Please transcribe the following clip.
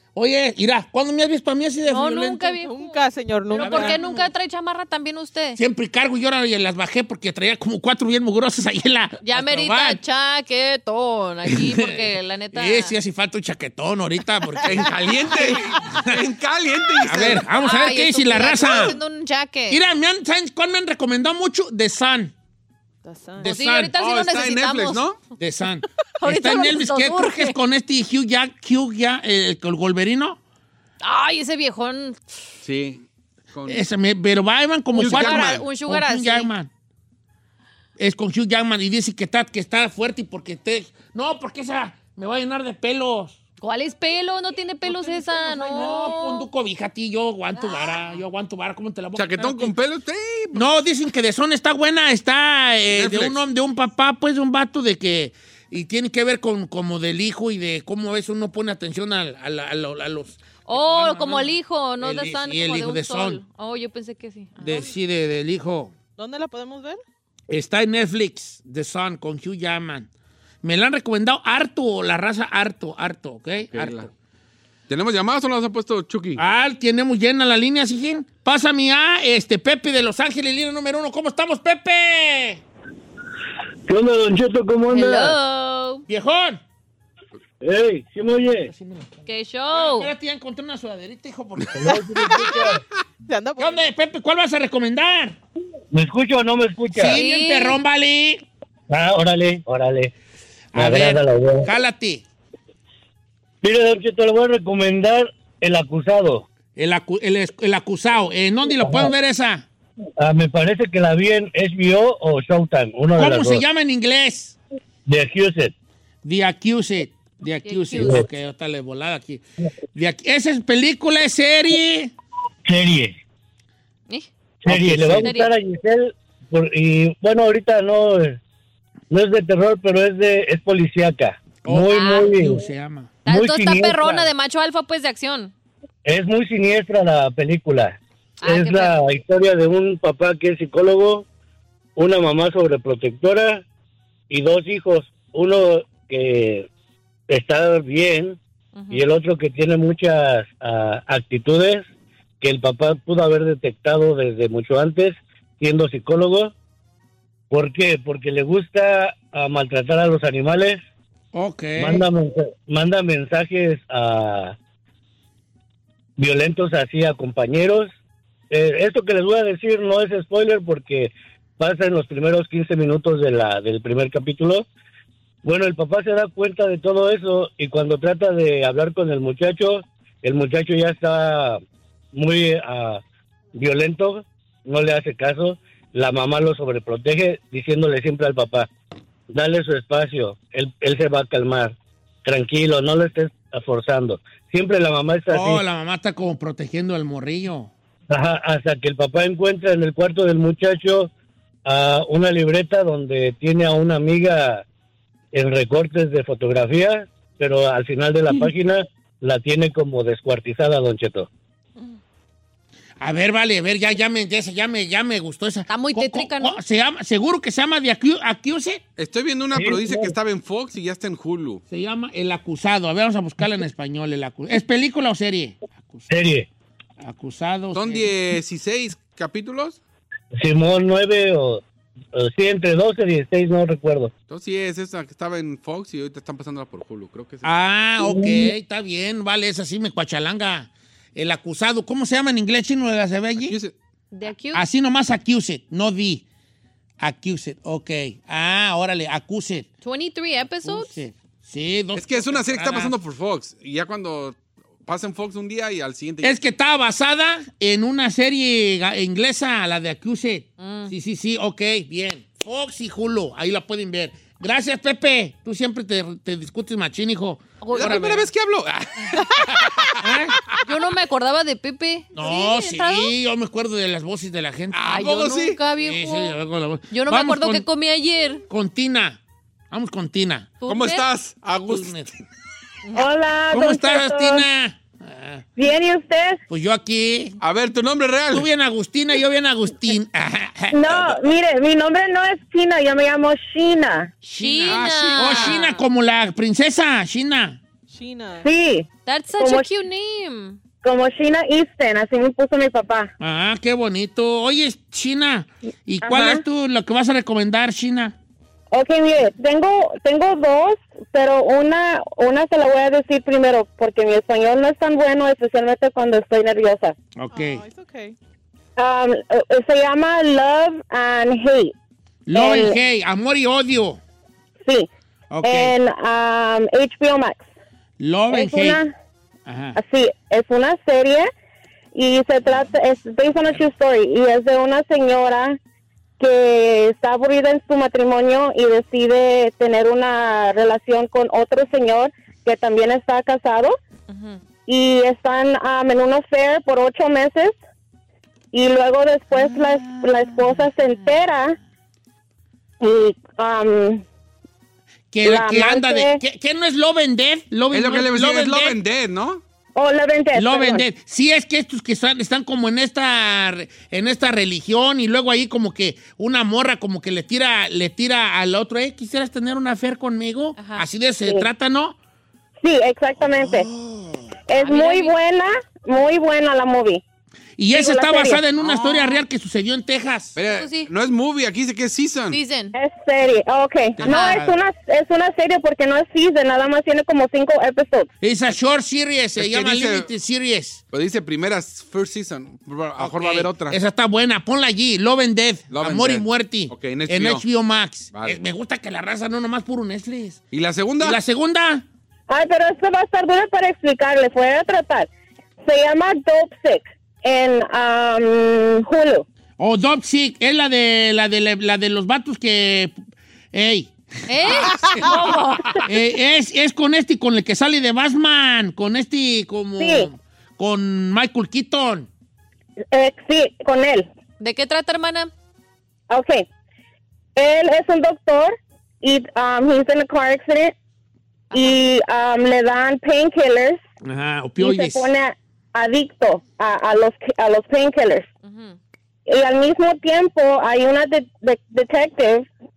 Oye, mira, ¿cuándo me has visto a mí así de No, violento? nunca vi. Nunca, señor, nunca. ¿Pero por qué nunca trae chamarra también usted? Siempre cargo y ahora las bajé porque traía como cuatro bien mugrosas ahí en la. Ya la merita trobar. chaquetón aquí porque la neta... Sí, sí, hace falta un chaquetón ahorita porque. En caliente. en caliente. a ver, vamos a ver Ay, qué dice la estúpida, raza. estoy haciendo un jaque. Mira, me han, ¿saben cuál me han recomendado mucho? The Sun. The Pues sí, Sun. ahorita sí Oh, lo está en necesitamos. Netflix, ¿no? De San. Ahorita Está en nos- Elvis, nos ¿qué urge. creo que es con este Hugh Jack, Hugh Jack, eh, el Wolverino? Ay, ese viejón. Sí. Con- Ese me- pero va, van como Hugh cuatro. Jackman. Con Un sugar Hugh así. Jackman. Es con Hugh Jackman y dice que está, que está fuerte y porque te... No, porque esa me va a llenar de pelos. ¿Cuál es pelo? No tiene pelos esa, No, no. pon tu cobija, tío. Yo aguanto vara. Yo aguanto vara. ¿Cómo te la voy a Chaquetón quitar? con pelo, sí. pues. No, dicen que de son está buena. Está eh, de, Netflix. un, hom- de un papá, pues, de un vato de que... Y tiene que ver con como del hijo y de cómo eso uno pone atención al- al- al- a los... Oh, Bueno, como no. el hijo, no El de hi- San, sí, el como hijo de un de sol. Son. Oh, yo pensé que sí. de- sí, de- del hijo. ¿Dónde la podemos ver? Está en Netflix, The Sun, con Hugh Jackman. Me la han recomendado harto, la raza harto, harto, ¿ok? Harto. ¿Tenemos llamadas o las ha puesto Chucky? Ah, tenemos llena la línea, ¿sí? Jim? Pásame a este Pepe de Los Ángeles, línea número uno. ¿Cómo estamos, Pepe? ¿Qué onda, Don Cheto? ¿Cómo anda? Hello. ¡Viejón! ¡Ey! ¿Sí me oye? ¡Qué show! Espérate, ya encontré una sudaderita, hijo, porque... ¿Qué onda, Pepe? ¿Cuál vas a recomendar? ¿Me escucho o no me Sí, escucha? bien perrón, vale. Ah, órale, órale. Me A ver, agrada la idea. jálate. Mira, Don Cheto, le voy a recomendar El Acusado. El, acu- el es- el acusado. ¿En dónde lo pueden ver esa? Ah, me parece que la vi en HBO o Showtime, uno de ¿Cómo las se dos. llama en inglés? De Houston. The Accused. The Accused. Accused. Ok, está la volada aquí. The Ac- ¿Esa es película, es serie? Serie. Eh, Serie, Ok, le va a serie. gustar a Giselle. por- y bueno, ahorita no, eh, no es de terror, pero es de es policíaca. Oh, muy, muy, Ah, se llama. muy Tanto está siniestra. perrona de macho alfa, pues de acción. Es muy siniestra la película. Ah, es qué la historia de un papá que es psicólogo, una mamá sobreprotectora y dos hijos. Uno que está bien y el otro que tiene muchas ah, actitudes que el papá pudo haber detectado desde mucho antes, siendo psicólogo. ¿Por qué? Porque le gusta ah, maltratar a los animales Ok. manda, mensa- manda mensajes a violentos así a compañeros. Eh, esto que les voy a decir no es spoiler porque pasa en los primeros 15 minutos de la, del primer capítulo. Bueno, el papá se da cuenta de todo eso y cuando trata de hablar con el muchacho, el muchacho ya está muy ah, violento, no le hace caso. La mamá lo sobreprotege diciéndole siempre al papá, dale su espacio, él, él se va a calmar, tranquilo, no lo estés forzando. Siempre la mamá está así. Oh, la mamá está como protegiendo al morrillo. Ajá, hasta que el papá encuentra en el cuarto del muchacho ah, una libreta donde tiene a una amiga en recortes de fotografía, pero al final de la página la tiene como descuartizada, Don Cheto. A ver, vale, a ver, ya, ya me, ya, esa- ya me, ya me gustó esa. Está muy tétrica, ¿no? Se llama, seguro que se llama The Acu- Accused. Estoy viendo una, Sí, pero dice claro. que estaba en Fox y ya está en Hulu. Se llama El Acusado. A ver, vamos a buscarla en español. El acu- ¿Es película o serie? Serie, Acusado. Son serie. 16 capítulos. Simón 9 o, o sí, entre 12 y 16, no recuerdo. Entonces sí, es esa que estaba en Fox y ahorita están pasándola por Hulu. Creo que es esa. Ah, ok, está bien, vale, esa sí me cuachalanga. El acusado, ¿cómo se llama en inglés chino de la se ve allí? Accused. De acción. Ah, Así nomás accused, no di. Accused, ok. Ah, órale, accused. 23 episodes. accused. Sí, dos- Es que es una serie que está temporadas. pasando por Fox. Y ya cuando pasa en Fox un día y al siguiente. Es que estaba basada en una serie ga- inglesa, la de Accused. Mm. Sí, sí, sí, ok, bien. Fox y Hulu, ahí la pueden ver. Gracias, Pepe. Tú siempre te, te discutes machín, hijo. Es la Órale. primera vez que hablo. Ah, ¿Eh? Yo no me acordaba de Pepe. No, ¿Sí? sí, ¿Entrado? yo me acuerdo de las voces de la gente. Ah, Ay, ¿Cómo yo sí? nunca, Sí, viejo. sí, yo con la voz. Yo no me Vamos acuerdo con, qué comí ayer. con Tina. Vamos con Tina. ¿Cómo ¿Tú, estás? Agus. Hola, ¿Cómo Ah, don estás, Cheto. Tina? Ah, ¿Bien y usted? pues yo aquí. A ver, tu nombre real. Tú bien Agustina, yo bien Agustín. Ah, No, mire, mi nombre no es Tina, yo me llamo Sheena. China. Ah, sí. Oh, China, como la princesa, China. China. Sí, That's such ¿Cómo a es? cute name. como Sheena Easton, así me puso mi papá. Ah, qué bonito. Oye, China, ¿y cuál Ajá. es tú lo que vas a recomendar, China? Ok, mire, tengo, tengo dos, pero una, una se la voy a decir primero, porque mi español no es tan bueno, especialmente cuando estoy nerviosa. Ok. Oh, it's okay. Um, eh, eh, se llama Love and Hate, Love and el- Hate, amor y odio. sí, Ok. en um, HBO Max. Love and Es Hate. una, Ajá. Sí, es una serie y se trata, es based on a true story y es de una señora que está aburrida en su matrimonio y decide tener una relación con otro señor que también está casado y están am, en una affair por ocho meses y luego después la, es- la esposa Ah. se entera y um, am, Que, la que anda de. amante- ¿Qué, qué no es Love and Death? Love, Es lo que le decía, es Love and Death, ¿no? Oh, Love and Death. Love and perdón. Death. Sí, es que estos que están, están como en esta, re- en esta religión y luego ahí como que una morra como que le tira, le tira al otro, eh, ¿quisieras tener una affair conmigo? Así de se Sí. trata, ¿no? Sí, exactamente. Es muy buena, muy buena la movie. Y esa Digo, la está serie. Ah. basada en una historia real que sucedió en Texas. No es movie, aquí dice que es season. Es serie, oh, ok. No, Ajá. es una, es una serie porque no es season, nada más tiene como cinco episodios. Esa short series, se Es que llama dice- Limited Series. Pero dice primeras, first season. A lo mejor va a haber otra. Esa está buena, ponla allí, Love and Death, Love and Amor y Death. Muerte, Ok, en en HBO. HBO Max. Vale. Eh, me gusta que la raza no nomás puro Netflix. ¿Y la segunda? ¿Y la segunda? Ay, pero esto va a estar duro para explicarle, voy a tratar. Se llama Dope Sick en um, Hulu. Oh, Dope Sick, es la de, la de, la, de los vatos que... ¡Ey! ¿Eh? Eh, es, es con este, con el que sale de Batman, con este, como... Sí. Con Michael Keaton. Eh, sí, con él. ¿De qué trata, hermana? Ok. Él es un doctor y um, he's in a car accident y um, le dan painkillers Ajá, y opioides. se pone adicto a, a los a los painkillers. Y al mismo tiempo hay una de- de- detective